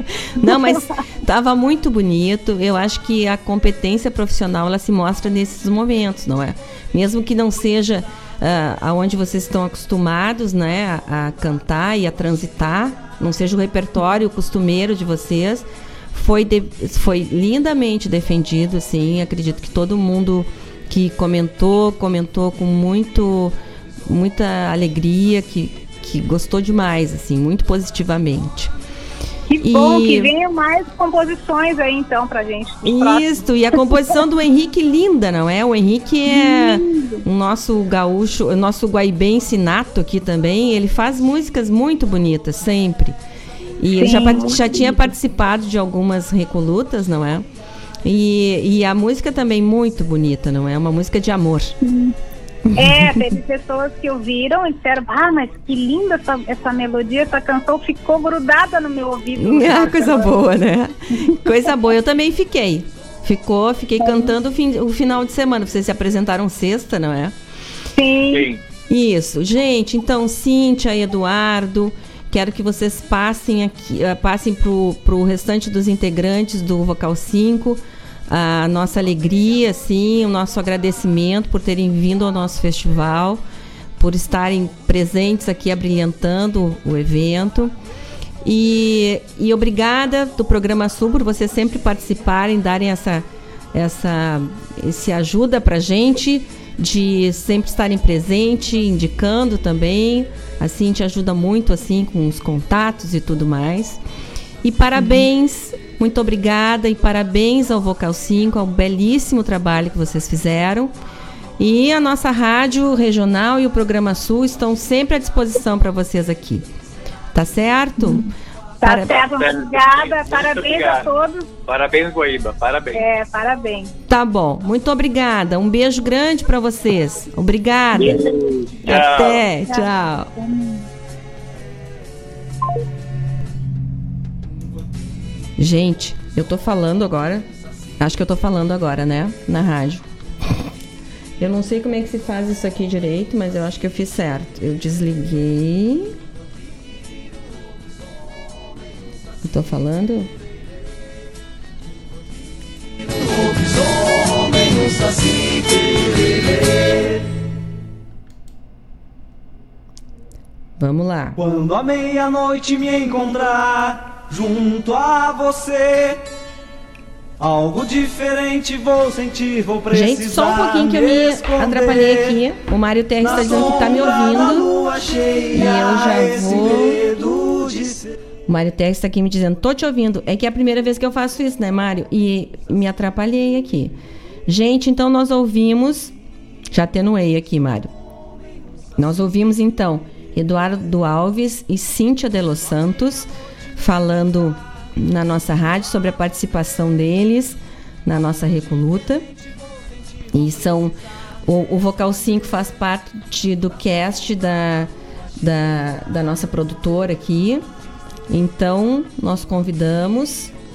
Não, mas tava muito bonito. Eu acho que a competência profissional ela se mostra nesses momentos, não é? Mesmo que não seja ah, aonde vocês estão acostumados, né, a, a cantar e a transitar, não seja o repertório costumeiro de vocês, foi de- foi lindamente defendido, assim. Acredito que todo mundo que comentou comentou com muito muita alegria, que que gostou demais, assim, muito positivamente. Que bom E- que venham mais composições aí então pra gente. Isso, e a composição do Henrique linda, não é? O Henrique é o nosso gaúcho, o nosso guaibense nato aqui também. Ele faz músicas muito bonitas, sempre. E ele já, Sim, muito já tinha participado de algumas recolutas, não é? E, e a música também muito bonita, não é? Uma música de amor. É, teve pessoas que ouviram e disseram, ah, mas que linda essa, essa melodia, essa canção ficou grudada no meu ouvido. Ah, coisa boa, né? Coisa boa. Eu também fiquei. Ficou, fiquei cantando o, fim- o final de semana. Vocês se apresentaram sexta, não é? Sim. Isso. Gente, então, Cíntia, Eduardo, quero que vocês passem aqui, eh, passem pro, pro restante dos integrantes do Vocal 5 a nossa alegria, sim, o nosso agradecimento por terem vindo ao nosso festival, por estarem presentes aqui abrilhantando o evento. E, e obrigada do programa Sul por vocês sempre participarem, darem essa, essa esse ajuda pra gente de sempre estarem presente, indicando também. Assim te ajuda muito assim com os contatos e tudo mais. E parabéns, muito obrigada e parabéns ao Vocal 5, ao belíssimo trabalho que vocês fizeram. E a nossa rádio regional e o programa Sul estão sempre à disposição para vocês aqui. Tá certo? Tá certo, obrigada. Parabéns obrigado. a todos. parabéns Guaíba, parabéns. É, parabéns. Tá bom, muito obrigada. Um beijo grande para vocês. Obrigada. Tchau. Até, tchau. Gente, eu tô falando agora. Acho que eu tô falando agora, né? Na rádio. Eu não sei como é que se faz isso aqui direito, mas eu acho que eu fiz certo. Eu desliguei. Eu tô falando? Vamos lá. Quando a meia-noite me encontrar junto a você, algo diferente vou sentir, vou precisar. Gente, só um pouquinho que eu me atrapalhei aqui. O Mário Terra está dizendo que tá me ouvindo. E eu já vou. Mário Terra está aqui me dizendo, tô te ouvindo. É que é a primeira vez que eu faço isso, né, Mário? E me atrapalhei aqui. Gente, então nós ouvimos. Já atenuei aqui, Mário. Nós ouvimos então Eduardo Alves e Cíntia de Los Santos falando na nossa rádio sobre a participação deles na nossa recoluta. E são O, o Vocal 5 faz parte do cast da, da, da nossa produtora aqui. Então, nós convidamos